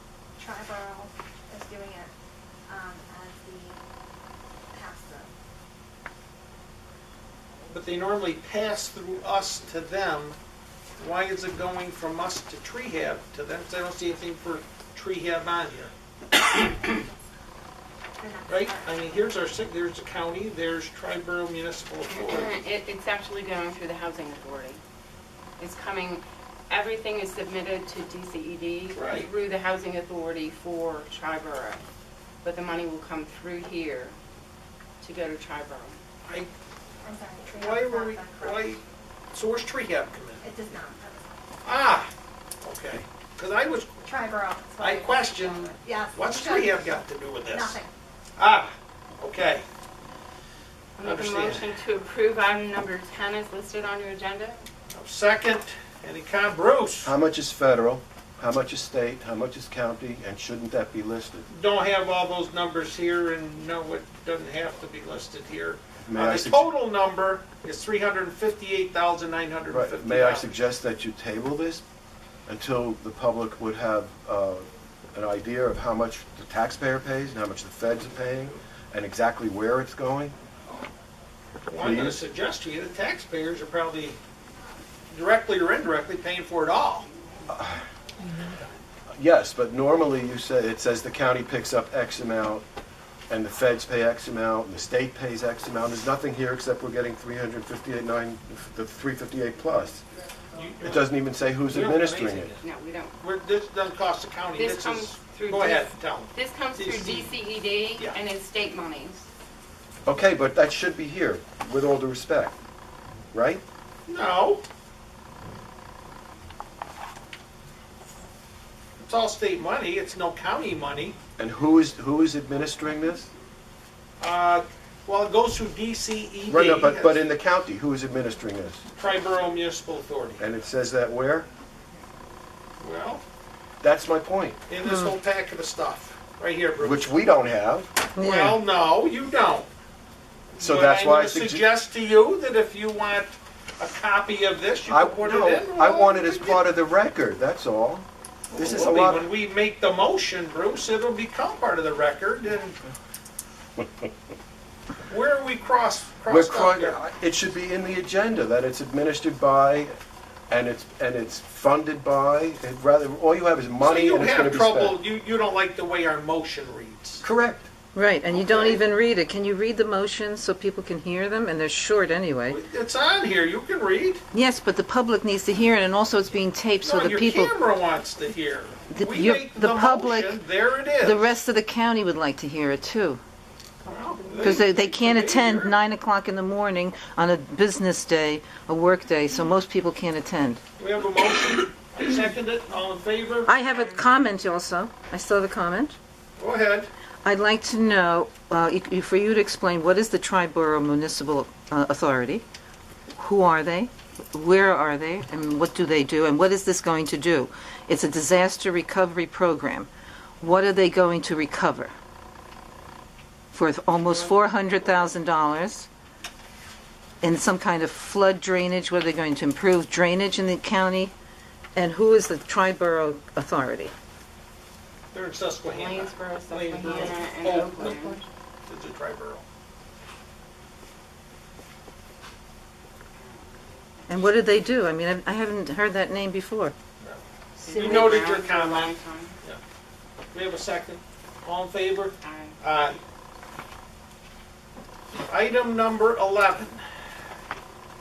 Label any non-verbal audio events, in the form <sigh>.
Triborough is doing it, um, as the pass-through. But they normally pass through us to them. Why is it going from us to Trehab to them? 'Cause I don't see anything for Trehab on here, They're not right? part. I mean, here's our, sig- there's the county, there's Triborough Municipal Authority. It, it's actually going through the housing authority. It's coming, everything is submitted to DCED Right. through the housing authority for Triborough. But the money will come through here to go to Triborough. I, I'm sorry, Trehab why does were not we, fund crime. why, so where's Trehab come in? It does not, that was- Ah, okay. Because I was, Triborough. is what I it is. questioned, Yes. what's Tri- Trehab got to do with this? Nothing. Ah, okay. I Make a Understand. motion to approve item number 10 is listed on your agenda. Now, Second, any com, Bruce? How much is federal, how much is state, how much is county, and shouldn't that be listed? don't have all those numbers here, and no, it doesn't have to be listed here. May Uh, I The sug- total number is three hundred and fifty-eight thousand, nine hundred and Right, fifty may I dollars. suggest that you table this until the public would have uh, an idea of how much the taxpayer pays and how much the feds are paying, and exactly where it's going? Well, I'm gonna please? suggest to you, the taxpayers are probably directly or indirectly paying for it all. Yes, but normally you say, it says the county picks up X amount, and the feds pay X amount, and the state pays X amount. There's nothing here except we're getting 358, nine, the 358 plus. You- It doesn't even say who's You're administering amazing. it. No, we don't. We're, this doesn't cost the county, This this comes is, through go ahead, this- tell them. This comes through DCED E Yeah. and it's state monies. Okay, but that should be here, with all due respect, right? No. It's all state money, it's no county money. And who is, who is administering this? Uh, well, it goes through E DCED. Right, no, but, but in the county, who is administering this? Triborough Municipal Authority. And it says that where? Well, That's my point, in this whole packet of stuff, right here, Bruce. which we don't have, Well, no, you don't. so But that's why I I'm gonna suggest. suggest to you that if you want a copy of this, you I, can put it no, in. I want it as part of the record, that's all. This is a lot, When we make the motion, Bruce, it'll become part of the record <laughs> and where are we cross, we're, crossed up here? cro- it should be in the agenda, that it's administered by, and it's, and it's funded by, it rather, all you have is So money you and it's gonna have be trouble, spent. you, you don't like the way our motion reads. Correct. Right, and you don't Okay. even read it. Can you read the motions so people can hear them? And they're short anyway. It's on here, you can read. Yes, but the public needs to hear it, and also it's being taped so No, the your people, camera wants to hear. The- We your- make the public- motion, There it is. the rest of the county would like to hear it too. Well, Because they, they can't attend hear. nine o'clock in the morning on a business day, a work day, so most people can't attend. We have a motion. I second it. All in favor? I have a comment also. I still have a comment. Go ahead. I'd like to know, uh, you- you- for you to explain, what is the Triborough Municipal uh, Authority? Who are they? Where are they? And what do they do? And what is this going to do? It's a disaster recovery program. What are they going to recover? For almost $400,000 in some kind of flood drainage? What are they going to improve drainage in the county? And who is the Triborough Authority? They're in Susquehanna. Lanesboro, Lanesboro, Susquehanna, and Oakland. Oakland. Oh, <laughs> It's a triborough. And what do they do? I mean, I- I haven't heard that name before. You noted your Around for a long comment. time. We have a second. All in favor? Aye. Aye. Item number 11.